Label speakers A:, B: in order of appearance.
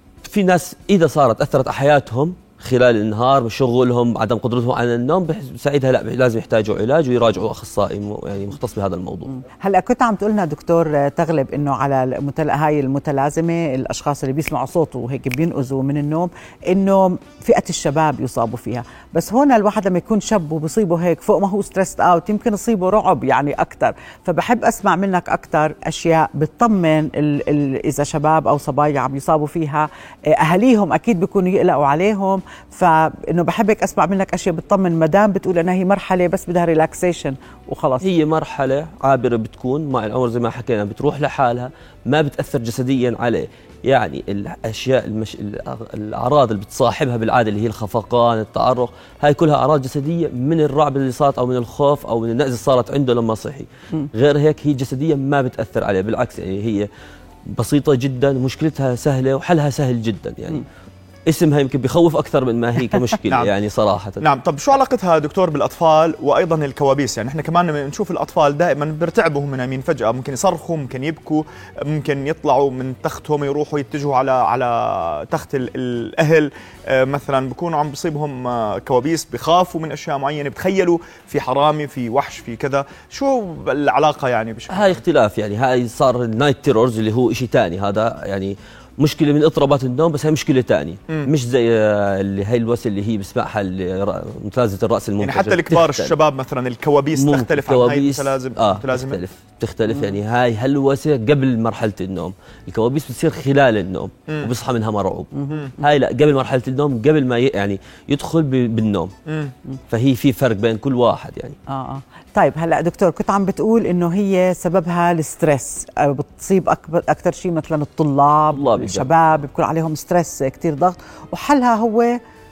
A: في ناس إذا صارت أثرت على حياتهم خلال النهار بشغلهم عدم قدرتهم على النوم بساعتها لا لازم يحتاجوا علاج ويراجعوا أخصائي يعني مختص بهذا الموضوع.
B: هلا كنت عم تقولنا دكتور تغلب إنه على المتل... هاي المتلازمة الأشخاص اللي بيسمعوا صوت وهيك بينقذوا من النوم إنه فئة الشباب يصابوا فيها. بس هون الواحد لما يكون شاب وبصيبه هيك فوق ما هو ستريسد اوت يمكن يصيبه رعب يعني أكثر فبحب أسمع منك أكثر أشياء بتطمن ال... ال... إذا شباب أو صبايا عم يصابوا فيها. آه، أهاليهم أكيد بيكونوا يقلقوا عليهم. فإنه بحبك أسمع منك أشياء بتطمن مدام بتقول إنها هي مرحلة بس بدها ريلاكسيشن وخلص.
A: هي مرحلة عابرة بتكون مع العمر زي ما حكينا بتروح لحالها ما بتأثر جسديا عليه. يعني الأشياء المش... الأعراض اللي بتصاحبها بالعادة اللي هي الخفقان التعرق هاي كلها أعراض جسدية من الرعب اللي صارت أو من الخوف أو من النقزة اللي صارت عنده لما صحي. غير هيك هي جسديا ما بتأثر عليه بالعكس يعني هي بسيطة جدا مشكلتها سهلة وحلها سهل جدا يعني. اسمها يمكن بخوف أكثر من ما هي كمشكلة
C: نعم.
A: يعني صراحة.
C: نعم. طب شو علاقتها دكتور بالأطفال وأيضا الكوابيس؟ يعني إحنا كمان لما نشوف الأطفال دائما بيرتعبوا هم نايمين فجأة. ممكن يصرخوا ممكن يبكوا ممكن يطلعوا من تختهم يروحوا يتجهوا على على تخت ال- الأهل. آه، مثلا بكونوا عم بصيبهم آه، كوابيس بخافوا من أشياء معينة بتخيلوا في حرامي في وحش في كذا. شو العلاقة يعني بشكل
A: هاي اختلاف يعني. هاي صار النايت تيرورز اللي هو شيء ثاني هذا يعني مشكلة من اضطرابات النوم بس هي مشكلة ثانية مش زي آه، اللي هي الوسل اللي هي بسمعها متلازمه الرأس المنفجر
C: يعني حتى الكبار. الشباب مثلا الكوابيس تختلف عن هاي المتلازمه
A: تختلف. بتختلف يعني. هاي هلوسه قبل مرحلة النوم؟ الكوابيس بتصير خلال النوم وبيصحى منها مرعوب. هاي لا قبل مرحلة النوم قبل ما يعني يدخل بالنوم. فهي في فرق بين كل واحد يعني.
B: آه آه. طيب هلأ دكتور كنت عم بتقول إنه هي سببها الستريس. أو بتصيب اكبر أكثر شيء مثلا الطلاب الشباب بيكون عليهم ستريس كتير ضغط. وحلها هو